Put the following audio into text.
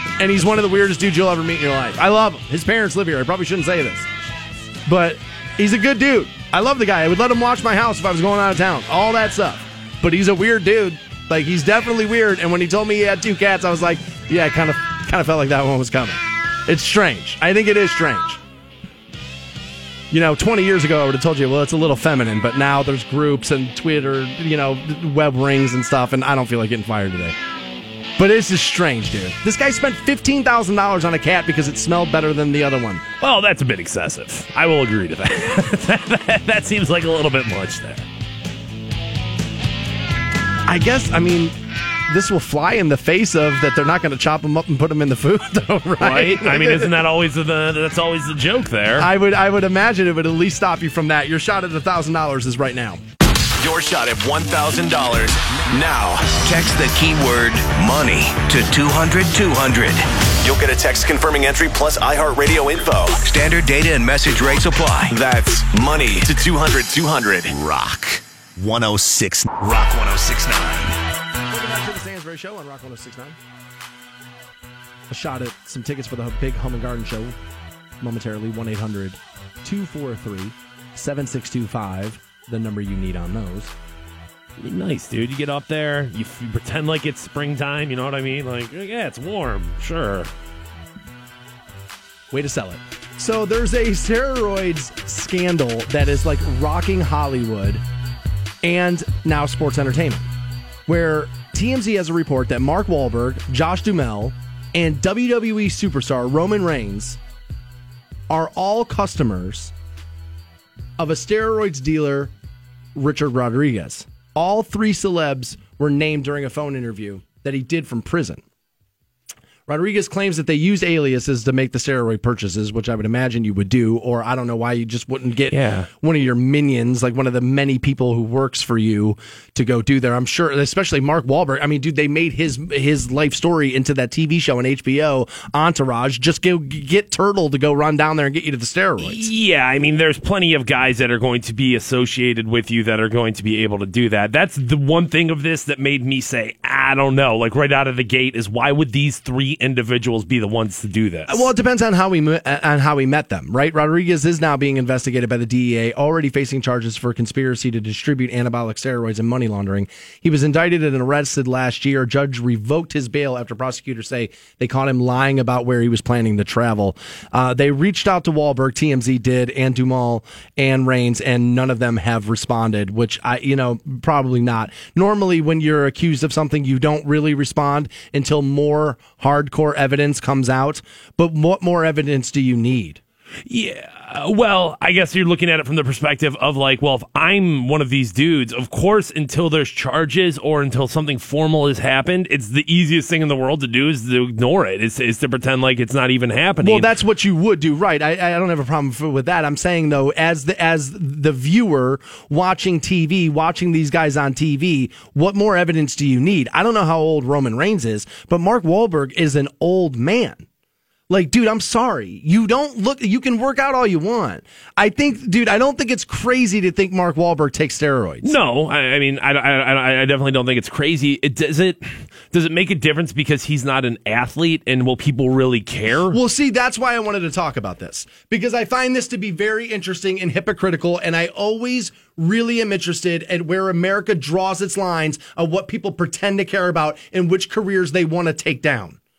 And he's one of the weirdest dudes you'll ever meet in your life. I love him. His parents live here. I probably shouldn't say this. But he's a good dude. I love the guy. I would let him watch my house if I was going out of town. All that stuff. But he's a weird dude. Like he's definitely weird. And when he told me he had two cats, I was like, yeah, I kind of kind of felt like that one was coming. It's strange. I think it is strange. You know, 20 years ago, I would have told you, well, it's a little feminine, but now there's groups and Twitter, you know, web rings and stuff, and I don't feel like getting fired today. But this is strange, dude. This guy spent $15,000 on a cat because it smelled better than the other one. Well, that's a bit excessive. I will agree to that. that, that seems like a little bit much there. I guess, I mean, this will fly in the face of that they're not going to chop them up and put them in the food, though, right? Right? I mean, isn't that always the that's always the joke there? I would, I would imagine it would at least stop you from that. Your shot at a $1,000 is right now. Your shot at $1,000. Now, text the keyword money to 200 200. You'll get a text confirming entry plus iHeartRadio info. Standard data and message rates apply. That's money to 200 200. Rock 106. Rock 1069. Welcome back to the Stansbury Show on Rock 1069. A shot at some tickets for the big Home and Garden Show momentarily. 1 800 243 7625. The number you need on those. Be nice, dude. You get up there, you, f- you pretend like it's springtime. You know what I mean? Like, yeah, it's warm. Sure. Way to sell it. So there's a steroids scandal that is like rocking Hollywood and now sports entertainment, where TMZ has a report that Mark Wahlberg, Josh Duhamel, and WWE superstar Roman Reigns are all customers of a steroids dealer, Richard Rodriguez. All three celebs were named during a phone interview that he did from prison. Rodriguez claims that they used aliases to make the steroid purchases, which I would imagine you would do, or I don't know why you just wouldn't get Yeah. one of your minions, like one of the many people who works for you, to go do there. I'm sure, especially Mark Wahlberg. I mean, dude, they made his his life story into that TV show on HBO, Entourage. Just go get Turtle to go run down there and get you to the steroids. Yeah, I mean, there's plenty of guys that are going to be associated with you that are going to be able to do that. That's the one thing of this that made me say, I don't know. Like right out of the gate, is why would these three individuals be the ones to do this? Well, it depends on how we mo- on how we met them, right? Rodriguez is now being investigated by the DEA, already facing charges for conspiracy to distribute anabolic steroids and money laundering. He was indicted and arrested last year. Judge revoked his bail after prosecutors say they caught him lying about where he was planning to travel. Uh, they reached out to Wahlberg, TMZ did, and Duhamel and Reigns, and none of them have responded. Which I, you know, probably not. Normally, when you're accused of something, you don't really respond until more hardcore evidence comes out. But what more evidence do you need? Yeah. Well, I guess you're looking at it from the perspective of like, well, if I'm one of these dudes, of course, until there's charges or until something formal has happened, it's the easiest thing in the world to do is to ignore it. Is, is to pretend like it's not even happening. Well, that's what you would do, right? I, I don't have a problem with that. I'm saying though, as the as the viewer watching TV, watching these guys on TV, what more evidence do you need? I don't know how old Roman Reigns is, but Mark Wahlberg is an old man. Like, dude, I'm sorry. You don't look, you can work out all you want. I think, dude, I don't think it's crazy to think Mark Wahlberg takes steroids. No, I, I mean, I, I, I definitely don't think it's crazy. It does it. Does it make a difference because he's not an athlete, and will people really care? Well, see, that's why I wanted to talk about this because I find this to be very interesting and hypocritical, and I always really am interested at where America draws its lines of what people pretend to care about and which careers they want to take down.